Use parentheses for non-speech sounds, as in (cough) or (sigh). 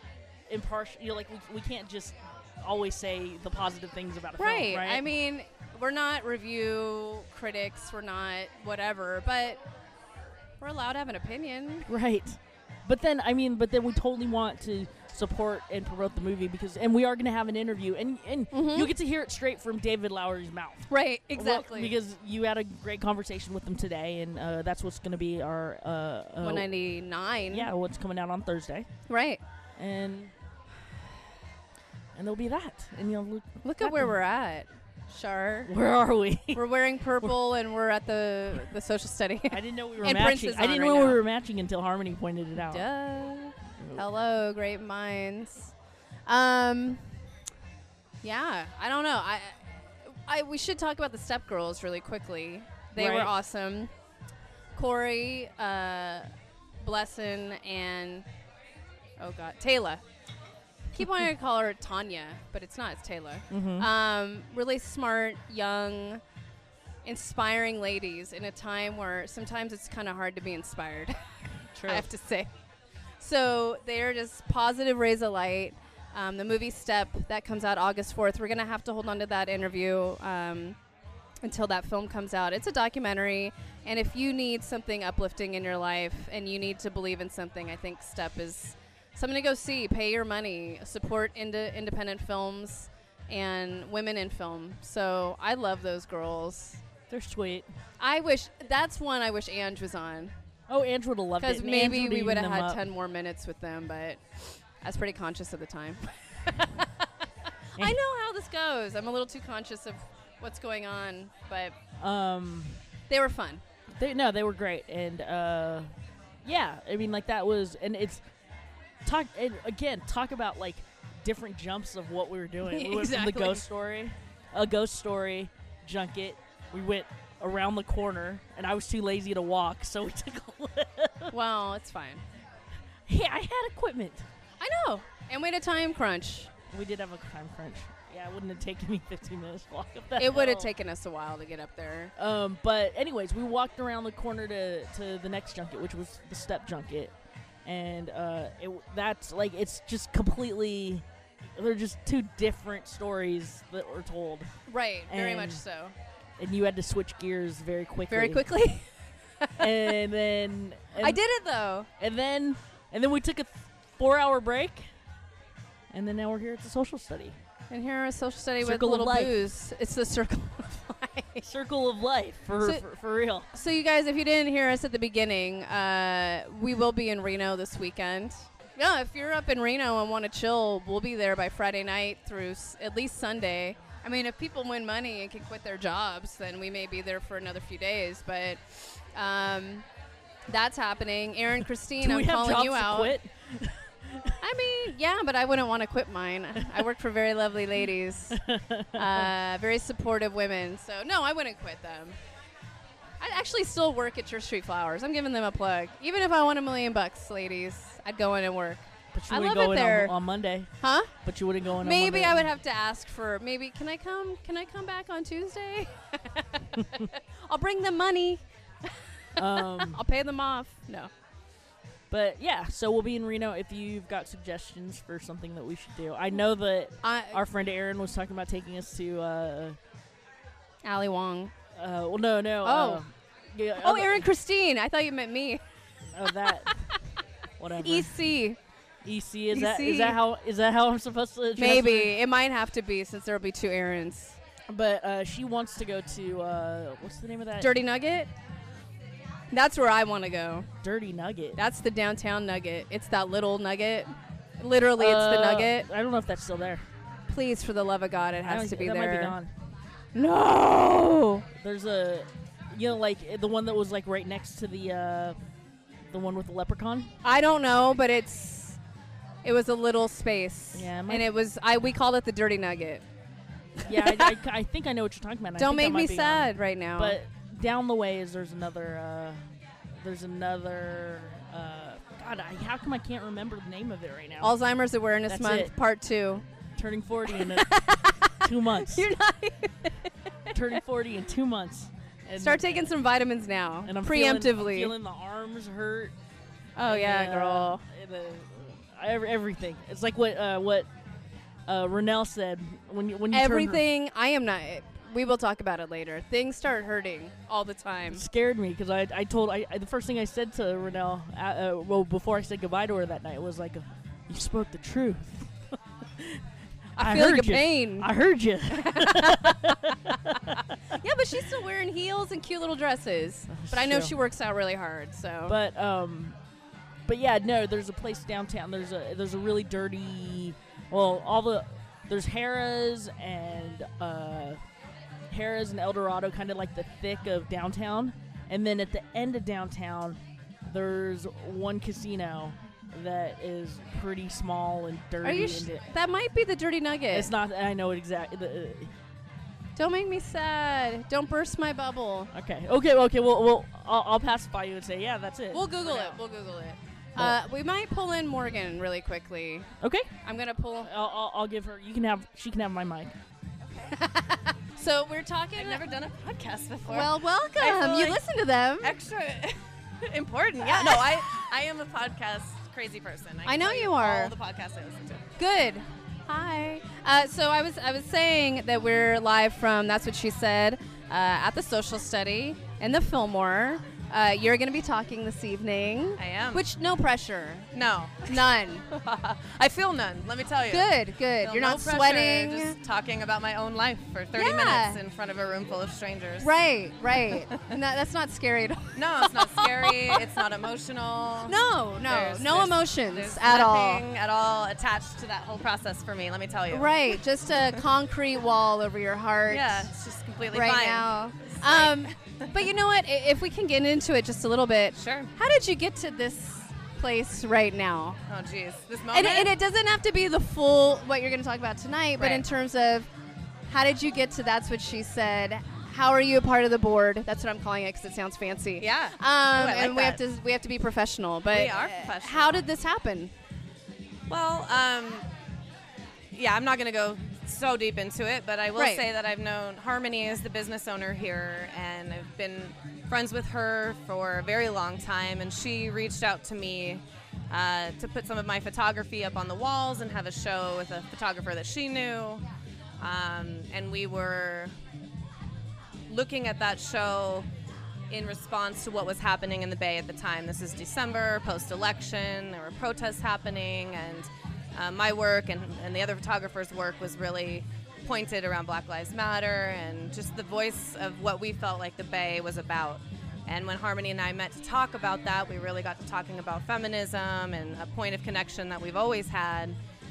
impartial. You know, like we, we can't just always say the positive things about a right. film, right? I mean, we're not review critics. We're not whatever, but we're allowed to have an opinion. right. But then, I mean, but then we totally want to support and promote the movie because, and we are going to have an interview, and and Mhm. you get to hear it straight from David Lowery's mouth. Right, Well, exactly. because you had a great conversation with him today, and uh, that's what's going to be our uh, uh, 199. Yeah, what's coming out on Thursday, Right. and and there'll be that, and you'll look. (laughs) Look at where we're at. Sure. Where are we? We're wearing purple and we're at the the social study. (laughs) I didn't know we were And Prince matching. is I didn't on know right we now. were matching until Harmony pointed it out. Duh. Hello, great minds. Um, yeah, I don't know. I, I we should talk about the Step Girls really quickly. They were Right. awesome. Corey, uh, Blessin, and oh god, Taylor. Keep wanting to call her Tanya, but it's not. It's Taylor. Mhm. Um, really smart, young, inspiring ladies in a time where sometimes it's kind of hard to be inspired. (laughs) True. I have to say. So they are just positive rays of light. Um, the movie Step that comes out August fourth. We're gonna have to hold on to that interview um, until that film comes out. It's a documentary, and if you need something uplifting in your life and you need to believe in something, I think Step is something to go see. Pay your money, support ind- independent films and women in film. So I love those girls. They're sweet. I wish that's one I wish Ange was on. Oh, Andrew would have loved it. Because and maybe Andrew we would have eaten had them up. 10 more minutes with them, but I was pretty conscious of (laughs) the time. (laughs) I know how this goes. I'm a little too conscious of what's going on, but Um, they were fun. they no, they were great, and uh, yeah, I mean, like that was, and it's talk and again, talk about like different jumps of what we were doing. (laughs) We went from Exactly. the ghost story, a ghost story junket. We went around the corner, and I was too lazy to walk, so we (laughs) took a look. well, it's fine. Hey, I had equipment. I know. And we had a (laughs) time crunch. We did have a time crunch. Yeah, it wouldn't have taken me 15 minutes to walk up that. It would have hill. taken us a while to get up there. Um, but anyways, we walked around the corner to, to the next junket, which was the step junket, and uh, it, that's like it's just completely they're just two different stories that were told, Right, very much And so. and you had to switch gears very quickly, Very quickly. (laughs) and then and, I did it though. and then and then we took a four hour break, and then now we're here at the social study And here our social study Circle of with little life. booze. It's the circle of life. circle of life for So- for, for real. So, you guys, if you didn't hear us at the beginning, uh, we will be in Reno this weekend. Yeah, if you're up in Reno and want to chill, we'll be there by Friday night through s- at least Sunday. I mean, if people win money and can quit their jobs, then we may be there for another few days. But um, that's happening. Aaron, Christine, Do I'm we have calling jobs you to out. quit? I mean, yeah, but I wouldn't want to quit mine. I work for very lovely ladies, uh, very supportive women. So, no, I wouldn't quit them. I actually still work at Church Street Flowers. I'm giving them a plug. Even if I won a million bucks, ladies, I'd go in and work. But you I wouldn't love go it in on- there. On, Monday. Huh? But you wouldn't go in. on Maybe Monday. I would have to ask for maybe can I come can I come back on Tuesday? (laughs) I'll bring them money. (laughs) um, I'll pay them off. No. but yeah, so we'll be in Reno if you've got suggestions for something that we should do. I know that I, our friend Aaron was talking about taking us to. Uh, Ali Wong. uh, well, no, no. uh, Oh. yeah, Oh, other- Erin Christine. I thought you meant me. E Oh, (laughs) that. Whatever. EC. EC is that is EC. that how is that how I'm supposed to address E Maybe her? it might have to be since there will be two errands. But uh, she wants to go to uh, what's the name of that Dirty Nugget. That's where I want to go. Dirty Nugget? That's the downtown Nugget. It's that little Nugget. Literally, it's the Uh, Nugget. I don't know if that's still there. Please, for the love of God, it I don't- e- has to be that there. Might be gone. No. There's a, you know, like eh, the one that was like right next to the, uh, the one with the (laughs) leprechaun. I don't know, but it's it was a little space. Yeah, it might- and it was I we called it the Dirty Nugget. Yeah, I, I, I think I know what you're talking about. and I don't think make that me might be sad right now. on. But down the way is there's another, uh, there's another. Uh, God, I, how come I can't remember the name of it right now? Alzheimer's Awareness That's Month it. (laughs) Part Two. turning 40 in (laughs) a, two months. You're not turning 40 in two months. And, start taking some vitamins now, and I'm preemptively. Feeling, I'm feeling the arms hurt. oh and, yeah, uh, girl. and, uh, ev- everything. It's like what uh, what uh, Rennell said when you when you turn her- everything. I am not. we will talk about it later. Things start hurting all the time. It scared me because I, I told I, I the first thing I said to Renelle uh, uh, well before I said goodbye to her that night was like you spoke the truth. I, (laughs) I feel your heard you. pain. I heard you. (laughs) yeah, but she's still wearing heels and cute little dresses. But I know Sure. she works out really hard, so but um but yeah no there's a place downtown there's a there's a really dirty well all the there's Harrah's and uh Harrah's and El Dorado kind of like the thick of downtown and then at the end of downtown there's one casino that is pretty small and dirty are you? and Sh- it- that might be the dirty nugget. it's not I know it exactly Don't make me sad. Don't burst my bubble. uh, okay okay okay well, well I'll, I'll pass by you and say yeah that's it We'll Google for it. now. We'll Google it. Uh, we might pull in Morgan really quickly. okay I'm gonna pull. I'll, I'll, I'll give her you can have she can have my mic So we're talking. I've never done a podcast before. well, welcome. I feel you like- listen to them. extra (laughs) important. Yeah, no, I I am a podcast crazy person. I can know tell you are. All the podcasts I listen to. Good. Hi. Uh, so I was I was saying that we're live from that's what she said uh, at the social study in the Fillmore. Uh, you're going to be talking this evening. I am. Which no pressure, No, (laughs) none. I feel none. Let me tell you. Good, good. Feel You're no not pressure, sweating. Just talking about my own life for 30 Yeah. minutes in front of a room full of strangers. Right, right. (laughs) no, that's not scary at all. No, it's not (laughs) scary. it's not emotional. No, no, There's- no there's- emotions there's at all. nothing at all attached to that whole process for me. Let me tell you. Right, just a concrete wall over your heart. Yeah, it's just completely right fine. now. Um, but you know what? I- If we can get into it just a little bit, Sure. How did you get to this place right now? Oh, geez, this moment. And, and it doesn't have to be the full what you're going to talk about tonight, but in Right. terms of how did you get to that's what she said. How are you a part of the board? That's what I'm calling it because it sounds fancy. Yeah. Um, Ooh, I like and we have that. to we have to be professional. But We are uh, professional. How did this happen? Well, um, yeah, I'm not going to go so deep into it, but I will Right. say that I've known Harmony is the business owner here, and I've been friends with her for a very long time, and she reached out to me. Uh, to put some of my photography up on the walls and have a show with a photographer that she knew. Um, and we were looking at that show in response to what was happening in the Bay at the time. This is December, post election, there were protests happening, and uh, my work and, and the other photographers' work was really pointed around Black Lives Matter and just the voice of what we felt like the Bay was about. And when Harmony and I met to talk about that, we really got to talking about feminism and a point of connection that we've always had,